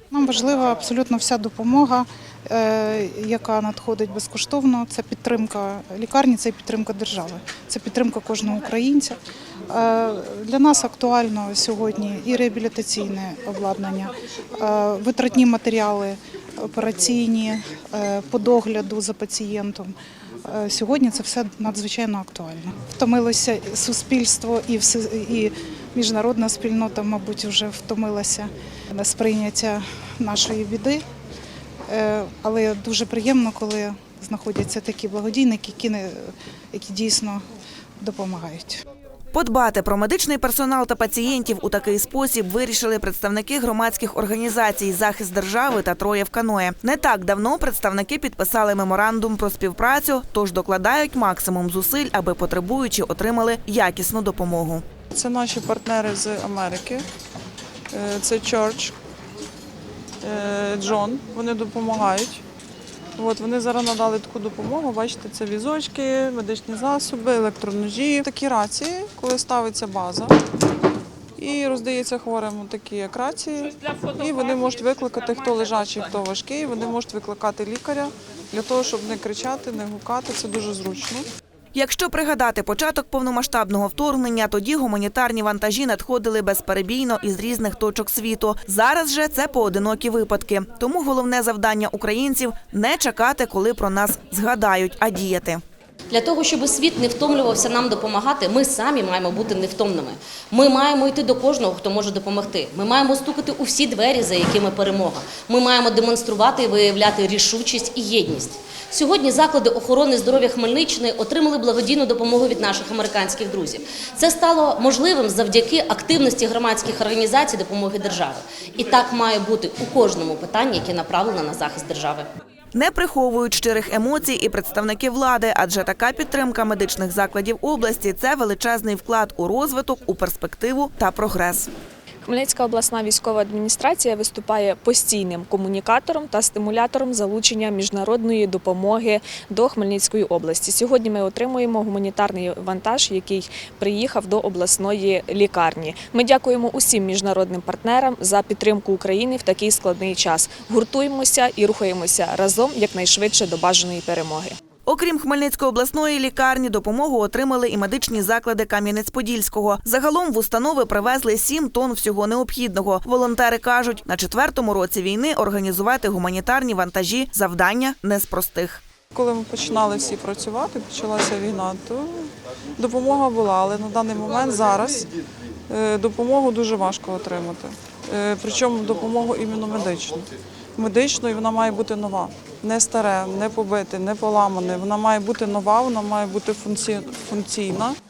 Нам важлива абсолютно вся допомога, е, яка надходить безкоштовно. Це підтримка лікарні, це підтримка держави, це підтримка кожного українця. Е, Для нас актуально сьогодні і реабілітаційне обладнання, е, витратні матеріали операційні по догляду за пацієнтом. Сьогодні це все надзвичайно актуально. Втомилося суспільство і все і міжнародна спільнота, мабуть, вже втомилася на сприйняття нашої біди. Е, Але дуже приємно, коли знаходяться такі благодійники, які, не- які дійсно допомагають. Подбати про медичний персонал та пацієнтів у такий спосіб вирішили представники громадських організацій Захист держави та Троє в каное. Не так давно представники підписали меморандум про співпрацю, тож докладають максимум зусиль, аби потребуючі отримали якісну допомогу. Це наші партнери з Америки. Е, Це Church, е, Джон. Вони допомагають. От, вони зараз надали таку допомогу. Бачите, це візочки, медичні засоби, електроножі. Такі рації, коли ставиться база. І роздається хворим такі як рації. І вони можуть викликати, хто лежачий, хто важкий. Вони можуть викликати лікаря для того, щоб не кричати, не гукати. Це дуже зручно. Якщо пригадати початок повномасштабного вторгнення, тоді гуманітарні вантажі надходили безперебійно із різних точок світу. Зараз же це поодинокі випадки. Тому головне завдання українців не чекати, коли про нас згадають, а діяти. Для того, щоб світ не втомлювався нам допомагати, ми самі маємо бути невтомними. Ми маємо йти до кожного, хто може допомогти. Ми маємо стукати у всі двері, за якими перемога. Ми маємо демонструвати і виявляти рішучість і єдність. Сьогодні заклади охорони здоров'я Хмельниччини отримали благодійну допомогу від наших американських друзів. Це стало можливим завдяки активності громадських організацій допомоги держави. І так має бути у кожному питанні, яке направлено на захист держави. Не приховують щирих емоцій і представники влади, адже така підтримка медичних закладів області це величезний вклад у розвиток, у перспективу та прогрес. Хмельницька обласна військова адміністрація виступає постійним комунікатором та стимулятором залучення міжнародної допомоги до Хмельницької області. Сьогодні ми отримуємо гуманітарний вантаж, який приїхав до обласної лікарні. Ми дякуємо усім міжнародним партнерам за підтримку України в такий складний час. Гуртуємося і рухаємося разом якнайшвидше до бажаної перемоги. Окрім Хмельницької обласної лікарні, допомогу отримали і медичні заклади Кам'янець-Подільського. Загалом в установи привезли 7 тонн всього необхідного. Волонтери кажуть, на четвертому році війни організувати гуманітарні вантажі завдання не з простих. Коли ми починали всі працювати, почалася війна, то допомога була, але на даний момент зараз е, допомогу дуже важко отримати. Е, Причому допомогу іменно медичну. Медичну і вона має бути нова, не старе, не побите, не поламане. Вона має бути нова, вона має бути функці- функційна.